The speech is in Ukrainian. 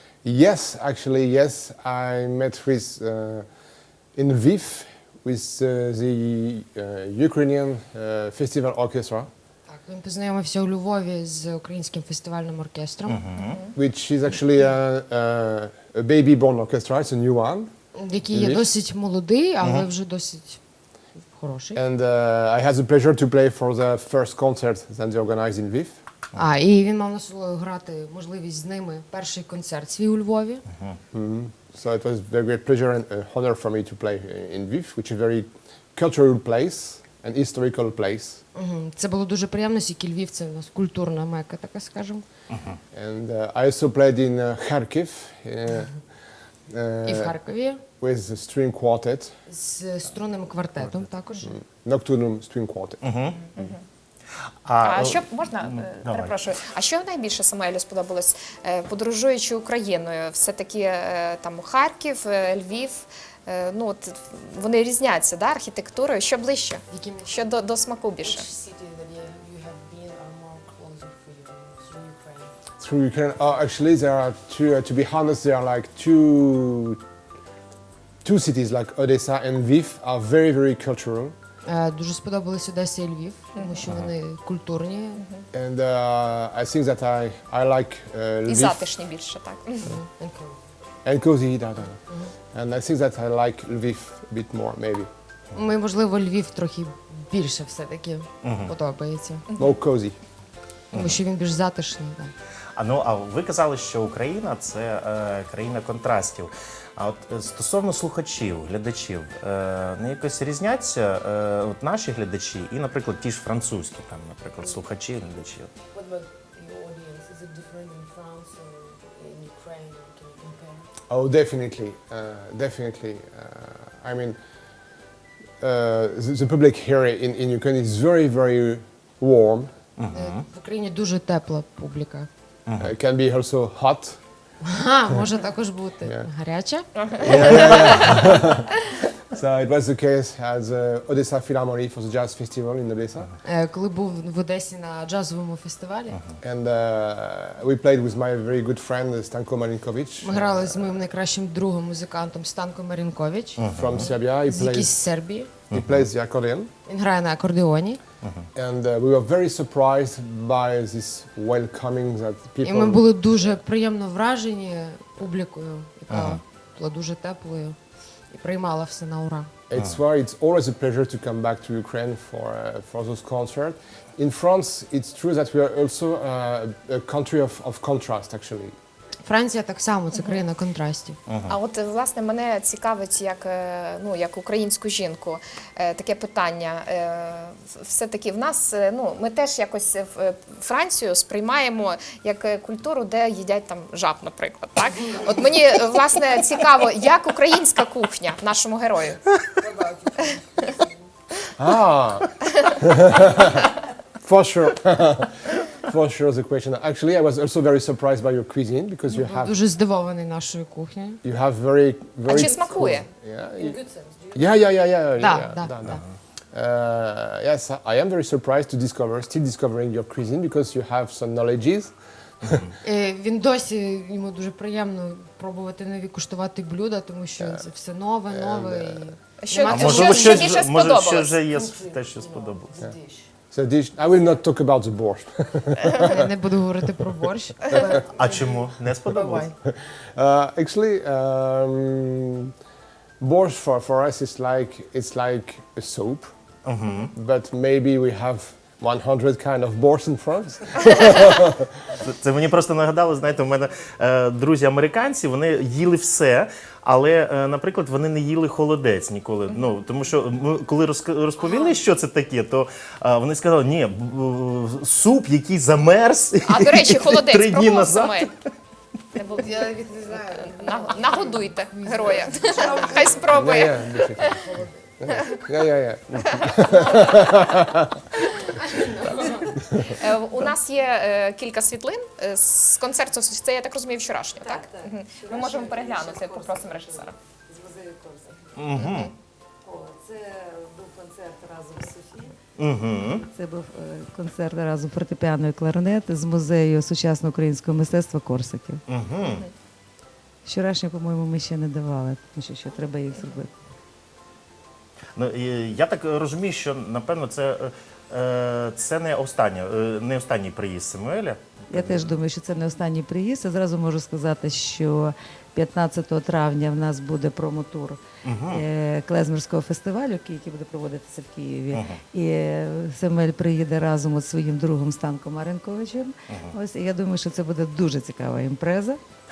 Yes, actually, yes. I met with uh, in Lviv with uh, the uh, Ukrainian uh, Festival Orchestra. Він познайомився у Львові з українським фестивальним оркестром, which is actually a, a, a baby born orchestra. It's a new one. який є досить молодий, але вже досить хороший. And uh, I had the pleasure to play for the first concert that they organized in Lviv. А, і він мав насолою грати можливість з ними перший концерт свій у Львові. Mhm. So it was a great pleasure and uh, honor for me to play uh, in Lviv, which is a very cultural place and historical place. Мгм. Це було дуже приємно, оскільки Львів це у нас культурна мека, така скажемо. And uh, I also played in uh, Kharkiv uh, І в uh, Харкові with the string quartet, з струнним квартетом також. Nocturnum String Quartet. А що можна е, давай. перепрошую? А що найбільше Самуелю сподобалось, е, подорожуючи Україною? Все таки там Харків, е, Львів. Е, Ну от вони різняться, да, архітектурою. Що ближче? Що до, до смаку більше? through Ukraine? Oh, actually, there are two. Uh, to be honest, there are like two two cities, like Odessa and Lviv, are very very cultural. Е, Дуже сподобалось Одеса і Львів, тому що вони культурні. And uh, I think that I, I like uh, Lviv. І затишні більше, так. And cozy. da, da. And I think that I like Lviv a bit more, maybe. Ми, можливо, Львів трохи більше все-таки подобається, More cozy. тому що він більш затишний. Да. А ну а ви казали, що Україна це е, країна контрастів. А от е, стосовно слухачів, глядачів, е, не якось різняться е, от наші глядачі і, наприклад, ті ж французькі, там, наприклад, слухачі, глядачі. Oh, definitely, uh, definitely. Uh, I mean, uh, the, the, public here in, in Ukraine is very, very warm. Mm-hmm. В Україні дуже тепла публіка. Mm-hmm. Uh, it can be also hot. Ага, може також бути гаряча. So it was the case at the Odessa Philharmonic for the Jazz Festival in Odessa. Е, Коли був в Одесі на джазовому фестивалі, And uh, we played with my very good friend Stanko Malinkovic ми грали з моїм найкращим другом музикантом Станко Марінкович from Serbia. He з якісь plays, Сербії. he plays the accordion. Він грає на акордеоні. And uh, we were very surprised by this welcoming that І ми були дуже приємно вражені публікою, яка була дуже теплою приймала все на ура. It's why it's always a pleasure to come back to Ukraine for uh, for those concerts. In France, it's true that we are also uh, a country of, of contrast, actually. Франція так само, це країна контрастів. А от власне мене цікавить, як е, ну як українську жінку, е, таке питання. Е, Все-таки в нас ну ми теж якось в- Францію сприймаємо як культуру, де їдять там жаб, наприклад. Так от мені власне цікаво, як українська кухня нашому герою. Ah, for sure, for sure. The question. Actually, I was also very surprised by your cuisine because you have Дуже здивований нашою кухнею. you have very very. А чи смакує? Yeah, In you- good sense. Do you yeah, yeah, yeah, yeah. Да, yeah, да, да, да. Uh, yes, I am very surprised to discover, still discovering your cuisine because you have some knowledges. Е, Він досі йому дуже приємно пробувати нові куштувати блюда, тому що це все нове, нове. І... Що, нема А що, можливо, що щось більше може, що сподобалось? вже є те, що сподобалось. Це. I will not talk about the борщ. Я не буду говорити про борщ. А чому? Не сподобалось? Uh, actually, um, борщ for, for us is like, it's like a soup. But maybe we have 100 kind of borscht in France. Це, це мені просто нагадало, знаєте, у мене е, друзі американці, вони їли все. Але, е, наприклад, вони не їли холодець ніколи. Ну тому що ми коли розк- розповіли, що це таке, то е, вони сказали, ні, б- б- суп, який замерз. А до речі, холодець три дні пробував назад. саме. Не було. Я не знаю. На- Нагодуйте героя. Хай спробує. yeah, yeah, yeah, yeah. У нас є е, кілька світлин е, з концерту. Це я так розумію, вчорашнього, так? Ми можемо переглянути, попросимо режисера. З музею Корсака. О, Це був концерт разом з Софією. Угу. Це був е, концерт разом фортепіано і кларнет з музею сучасного українського мистецтва Корсаків. Угу. Вчорашнє, по-моєму, ми ще не давали, тому що треба їх зробити. Ну, я так розумію, що напевно це, е, е, це не останнє, е, не останній приїзд Самуеля. Я теж думаю, що це не останній приїзд. Я зразу можу сказати, що 15 травня в нас буде промотур е, Клезмерського фестивалю, який буде проводитися в Києві. І е, Семель приїде разом із своїм другом Станком Маренковичем. Ось і я думаю, що це буде дуже цікава імпреза.